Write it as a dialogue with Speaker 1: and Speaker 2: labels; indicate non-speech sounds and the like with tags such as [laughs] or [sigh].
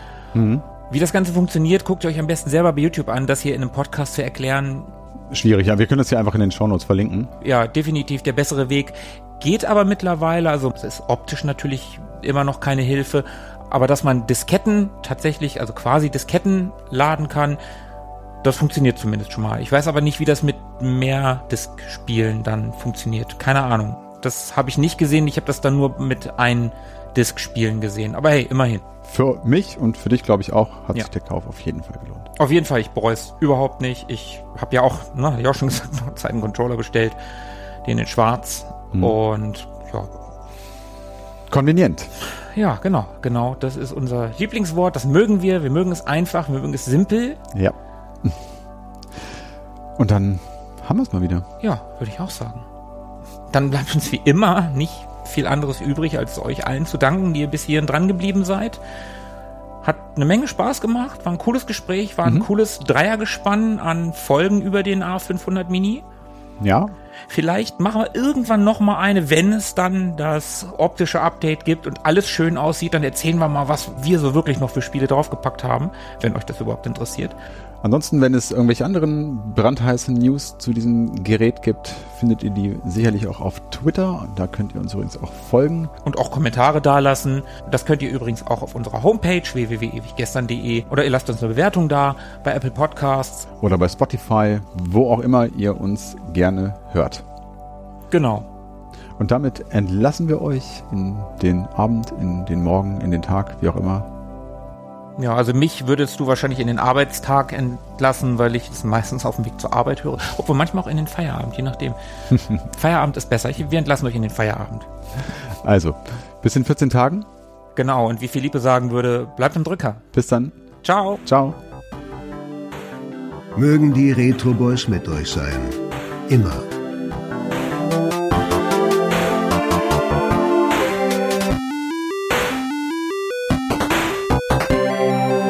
Speaker 1: Mhm.
Speaker 2: Wie das Ganze funktioniert, guckt ihr euch am besten selber bei YouTube an, das hier in einem Podcast zu erklären,
Speaker 1: Schwierig, ja, wir können das ja einfach in den Shownotes verlinken.
Speaker 2: ja, definitiv der bessere Weg. Geht aber mittlerweile, also es ist optisch natürlich immer noch keine Hilfe, aber dass man Disketten tatsächlich, also quasi Disketten laden kann, das funktioniert zumindest schon mal. Ich weiß aber nicht, wie das mit mehr Disk-Spielen dann funktioniert. Keine Ahnung. Das habe ich nicht gesehen. Ich habe das dann nur mit ein Disk-Spielen gesehen. Aber hey, immerhin.
Speaker 1: Für mich und für dich, glaube ich, auch, hat
Speaker 2: Ja.
Speaker 1: sich der Kauf auf jeden Fall gelohnt.
Speaker 2: Auf jeden Fall, ich bereue es überhaupt nicht. Ich habe ja auch, ne, hab ich auch schon [laughs] gesagt, noch einen zweiten Controller bestellt, den in schwarz.
Speaker 1: Mhm.
Speaker 2: Und ja,
Speaker 1: Konvenient.
Speaker 2: Ja, genau, genau. Das ist unser Lieblingswort. Das mögen wir. Wir mögen es einfach, wir mögen es simpel.
Speaker 1: Ja. [laughs] Und dann haben wir es mal wieder.
Speaker 2: Ja, würde ich auch sagen. Dann bleibt uns wie immer nicht viel anderes übrig, als euch allen zu danken, die ihr bis hierhin dran geblieben seid. Hat eine Menge Spaß gemacht, war ein cooles Gespräch, war ein
Speaker 1: Mhm.
Speaker 2: cooles Dreiergespann an Folgen über den A500 Mini.
Speaker 1: Ja,
Speaker 2: Vielleicht machen wir irgendwann noch mal eine, wenn es dann das optische Update gibt und alles schön aussieht, dann erzählen wir mal, was wir so wirklich noch für Spiele draufgepackt haben, wenn euch das überhaupt interessiert.
Speaker 1: Ansonsten, wenn es irgendwelche anderen brandheißen News zu diesem Gerät gibt, findet ihr die sicherlich auch auf Twitter. Da könnt ihr uns übrigens auch folgen.
Speaker 2: Und auch Kommentare dalassen. Das könnt ihr übrigens auch auf unserer Homepage www.ewiggestern.de oder ihr lasst uns eine Bewertung da bei Apple Podcasts.
Speaker 1: Oder bei Spotify, wo auch immer ihr uns gerne hört.
Speaker 2: Genau.
Speaker 1: Und damit entlassen wir euch in den Abend, in den Morgen, in den Tag, wie auch immer.
Speaker 2: Ja, also mich würdest du wahrscheinlich in den Arbeitstag entlassen, weil ich es meistens auf dem Weg zur Arbeit höre. Obwohl manchmal auch in den Feierabend, je nachdem. [laughs] Feierabend ist besser. Ich, wir entlassen euch in den Feierabend.
Speaker 1: Also, bis in 14 Tagen.
Speaker 2: Genau, und wie Philippe sagen würde, bleibt im Drücker.
Speaker 1: Bis dann.
Speaker 2: Ciao.
Speaker 1: Ciao.
Speaker 3: Mögen die Retro Boys mit euch sein. Immer.